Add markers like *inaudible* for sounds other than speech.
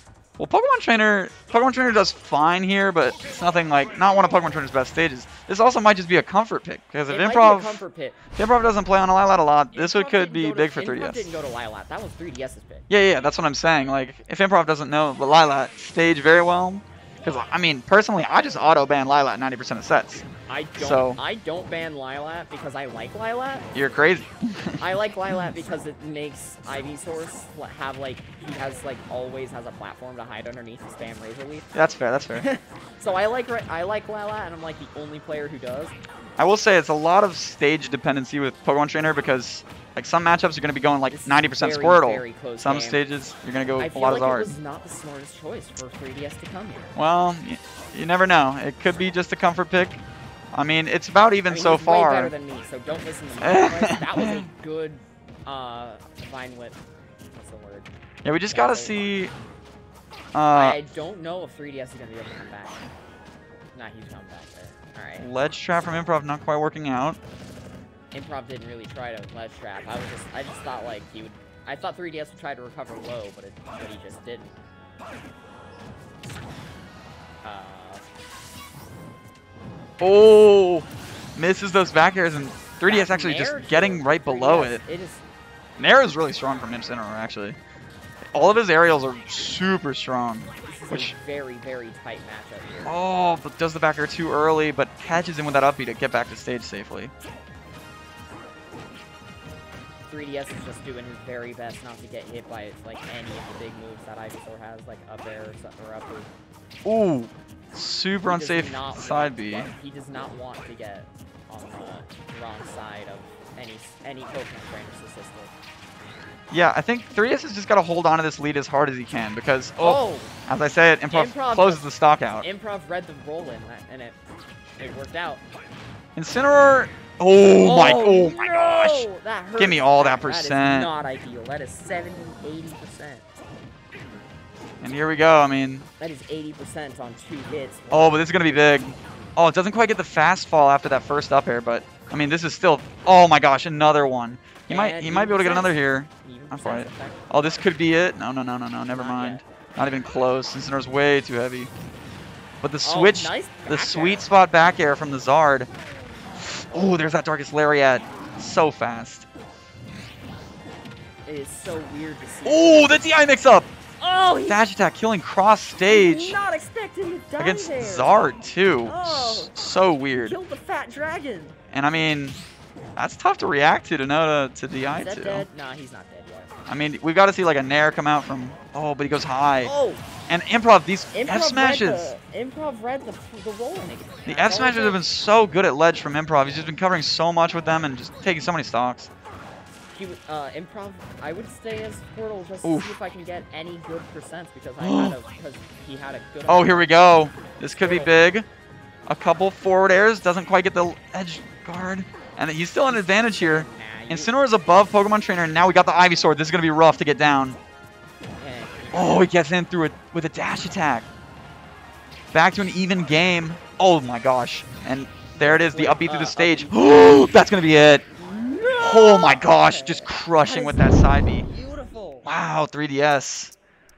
Well, Pokemon Trainer, Pokemon Trainer does fine here, but it's nothing like not one of Pokemon Trainer's best stages. This also might just be a comfort pick because if It Improv, be if Improv doesn't play on a Lylat a lot, this Improv would could be go to- big for Improv 3DS. didn't go to Lylat. That was 3DS's pick. Yeah, yeah, that's what I'm saying. Like, if Improv doesn't know the Lylat stage very well, because I mean, personally, I just auto ban Lylat 90% of sets. I don't. So- I don't ban Lylat because I like Lylat. You're crazy. *laughs* I like Lylat because it makes Ivysaur l- have like he has like always has a platform to hide underneath to spam Razor Leaf. that's fair. That's fair. *laughs* so I like I like Lylat and I'm like the only player who does. I will say it's a lot of stage dependency with Pokemon Trainer because like some matchups you're going to be going like This 90% very, Squirtle. very Some game. stages you're going to go I a lot like of Zard. was not the smartest choice for 3DS to come here. Well, y- you never know. It could be just a comfort pick. I mean, it's about even I mean, so far. Better than me, so don't listen to me. that was a *laughs* good uh, Vine Whip. What's the word? yeah, we just got to see. Uh, I don't know if 3DS is gonna be able to come back. Nah, he's coming back there. All right. ledge trap from Improv not quite working out. Improv didn't really try to ledge trap. I was just, I just thought like he would. I thought 3DS would try to recover low, but it, but he just didn't. Uh, Oh, misses those back airs, and 3DS actually just getting right below 3DS, it. It is. Nair is really strong from Incineroar, actually. All of his aerials are super strong. This is Which- a very, very tight matchup here. Oh, but does the back air too early, but catches him with that up B to get back to stage safely. 3DS is just doing his very best not to get hit by like any of the big moves that Ivysaur has, like up air or, or upper. Ooh, super He unsafe side B. He does not want to get on the wrong side of any any Pokemon trainer's assistant. Yeah, I think 3DS has just got to hold on to this lead as hard as he can because, oh, Oh, as I said, Improv, Improv closes the stock out. Improv read the roll in uh, and it it worked out. Incineroar, oh, oh my, oh my gosh. That hurts. Give me all that percent. That is not ideal. That is 70, 80 percent. And here we go, I mean, That is 80 percent on two hits. oh, but this is going to be big. Oh, it doesn't quite get the fast fall after that first up air, but, I mean, this is still, oh my gosh, another one. He might, he might be able to get another here. Even That's percent right. effect. Oh, this could be it. No, no, no, no, no. Never Not mind. yet. Not even close. Incineroar's way too heavy. But the Oh, switch, nice the sweet spot back air from the Zard. Oh, there's that Darkest Lariat. So fast. It is so weird to see. Oh, the DI mix up. Oh, he Dash attack killing cross stage not expect him to die against there. Zard too. Oh. So weird. Killed the fat dragon. And I mean, that's tough to react to to know to, to DI to. dead? Nah, he's not dead yet. I mean, we've got to see like a Nair come out from. Oh, but he goes high. Oh, And improv these improv F smashes. read the improv read the the rolling. The F all smashers have been so good at ledge from improv. He's just been covering so much with them and just taking so many stocks. He, uh, improv. I would stay as Squirtle just Oof. to see if I can get any good percents because I *gasps* had a because he had a good. Oh, here we go. This could be big. A couple forward airs. Doesn't quite get the edge guard. And he's still an advantage here. You, Incineroar is above Pokemon Trainer, and now we got the Ivysaur. This is going to be rough to get down. Oh, he gets in through it with a dash attack. Back to an even game. Oh my gosh. And there it is, the up B through the uh, stage. Oh, that's going to be it. Oh my gosh, just crushing with that side B. Wow, 3DS.